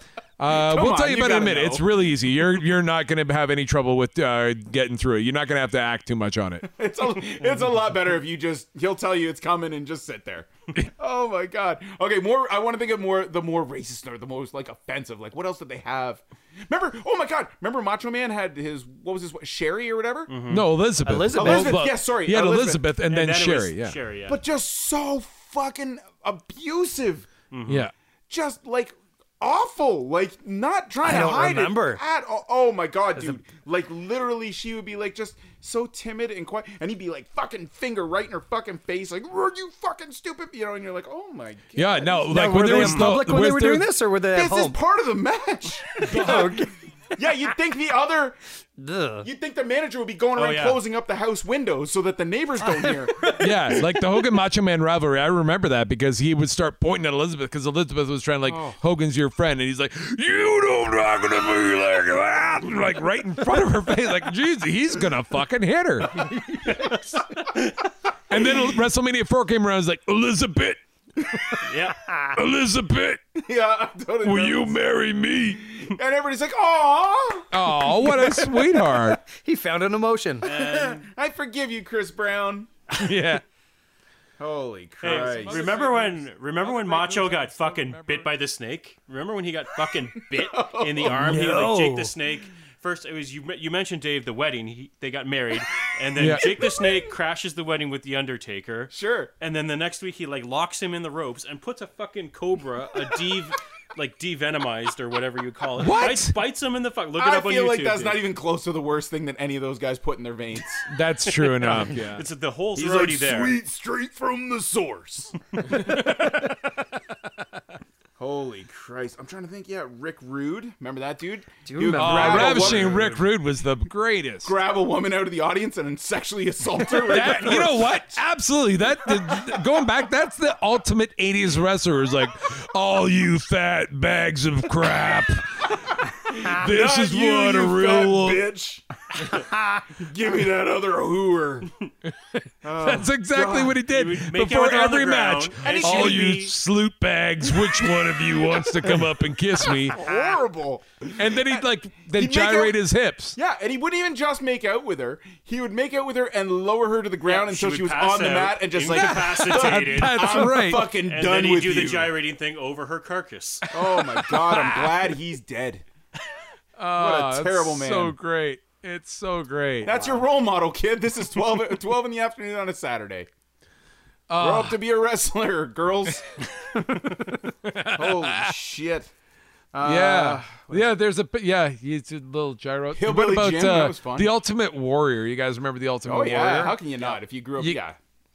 Uh, we'll on, tell you you about it in gotta a minute. know. It's really easy. You're you're not going to have any trouble with uh, getting through it. You're not going to have to act too much on it. It's a, it's a lot better if you just he'll tell you it's coming and just sit there. Oh my god. Okay, more I want to think of more the more racist or the most like offensive. Like what else did they have? Remember? Oh my god. Remember Macho Man had his what was his what, Sherry or whatever? No, Mm-hmm. Elizabeth. Elizabeth. Well, Elizabeth, look, yeah, sorry, He had Elizabeth. Elizabeth, and, And then, it Sherry. was Yeah, Sherry. Yeah. But just so fucking abusive. Mm-hmm. yeah. Just like awful. Like not trying to I don't hide remember. it at all. Oh my god, dude. Like literally she would be like just so timid and quiet and he'd be like fucking finger right in her fucking face like were you fucking stupid you know and you're like oh my god Yeah, no, Now, like were when there they was in no- public when they was were there- doing this or were they at This is home? part of the match. Okay. yeah, you'd think the other, Ugh. you'd think the manager would be going around yeah. closing up the house windows so that the neighbors don't hear. yeah, like the Hogan Macho Man rivalry. I remember that because he would start pointing at Elizabeth because Elizabeth was trying like Hogan's your friend, and he's like, "You don't talking to me like that," and, like right in front of her face. Like, geez, he's gonna fucking hit her. and then WrestleMania four came around. He's like, Elizabeth, yeah. Elizabeth, yeah, I totally. will know. you marry me? And everybody's like, "Aw, Oh, what a sweetheart. He found an emotion. I forgive you, Chris Brown." Yeah. Holy Hey, Christ! remember when? Remember when Macho got fucking bit by the snake? Remember when he got fucking bit in the arm? He was No. like Jake the Snake. First, it was you. You mentioned Dave the wedding. He, they got married, and then Yeah. Jake the Snake crashes the wedding with the Undertaker. Sure. And then the next week, he like locks him in the ropes and puts a fucking cobra, a dev, like devenomized or whatever you call it. What? Bites, bites him in the fuck. Look it I up on feel YouTube. like that's not dude. even close to the worst thing that any of those guys put in their veins. That's true enough. Yeah. It's the hole's already there. straight from the source. Holy Christ! I'm trying to think. Yeah, Rick Rude. Remember that dude? you He would remember- grab Uh, a Ravishing woman- Rick Rude was the greatest. grab a woman out of the audience and sexually assault her. with That- her you know what? Absolutely. That the, going back, that's the ultimate '80s wrestler. Is like, all you fat bags of crap. This Not is you, what you a real. fat bitch. Give me that other hooer. That's exactly what he did He would make before out on the every match. ground, and he all should you be- sloot bags, which one of you wants to come up and kiss me? Horrible. And then he'd like then He'd make out- gyrate his hips. Yeah, and he wouldn't even just make out with her. He would make out with her and lower her to the ground Yeah, until she, would was pass on the out, mat and just like incapacitated. That's I'm right. fucking and done then he with do you. the gyrating thing over her carcass. Oh my god, I'm glad he's dead. Ah, that's terrible man. So great. It's so great. That's your role model, kid. This is 12, 12 in the afternoon on a Saturday. Grow Ah. up to be a wrestler, girls. Holy shit. Yeah, yeah. There's a yeah. He's a little gyro. Uh, Hillbilly what Jim, about uh, that was fun. the Ultimate Warrior? You guys remember the Ultimate Oh yeah, Warrior? how can you not if you grew up? You- yeah,